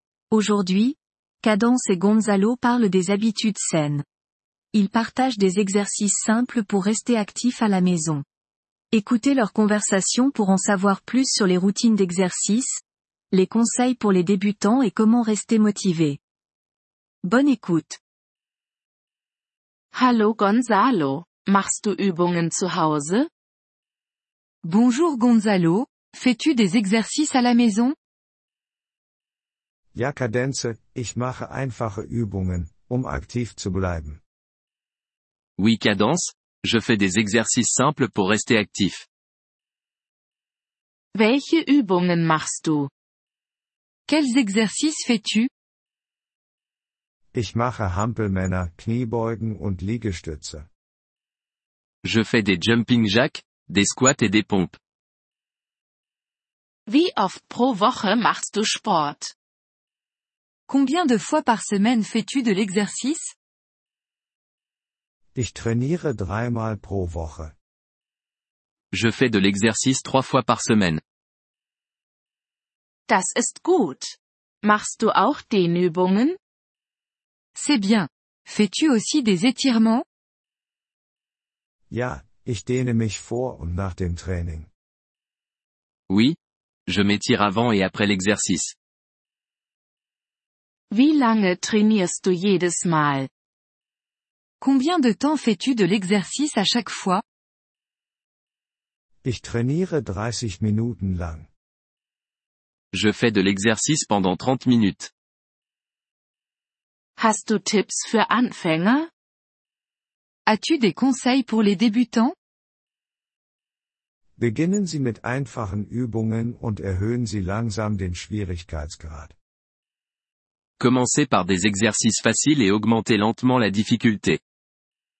Aujourd'hui, Cadence et Gonzalo parlent des habitudes saines. Ils partagent des exercices simples pour rester actifs à la maison. Écoutez leur conversation pour en savoir plus sur les routines d'exercice, les conseils pour les débutants et comment rester motivé. Bonne écoute. Hallo Gonzalo, machst du Übungen zu Hause? Bonjour Gonzalo, fais-tu des exercices à la maison? Ja, Kadenze, ich mache einfache Übungen, um aktiv zu bleiben. Oui, Cadence, je fais des exercices simples pour rester actif. Welche Übungen machst du? Quels exercices fais-tu? Ich mache Hampelmänner, Kniebeugen und Liegestütze. Je fais des jumping jacks, des squats et des pompes. Wie oft pro Woche machst du Sport? Combien de fois par semaine fais-tu de l'exercice? Ich trainiere dreimal pro Woche. Je fais de l'exercice trois fois par semaine. Das ist gut. Machst du auch Dehnübungen? C'est bien. Fais-tu aussi des étirements? Ja, ich dehne mich vor und nach dem Training. Oui. Je m'étire avant et après l'exercice. Wie lange trainierst du jedes Mal? Combien de temps fais-tu de l'exercice à chaque fois? Ich trainiere 30 Minuten lang. Je fais de l'exercice pendant 30 minutes. Hast du Tipps für Anfänger? As-tu des conseils pour les débutants? Beginnen Sie mit einfachen Übungen und erhöhen Sie langsam den Schwierigkeitsgrad. Commencez par des exercices faciles et augmentez lentement la difficulté.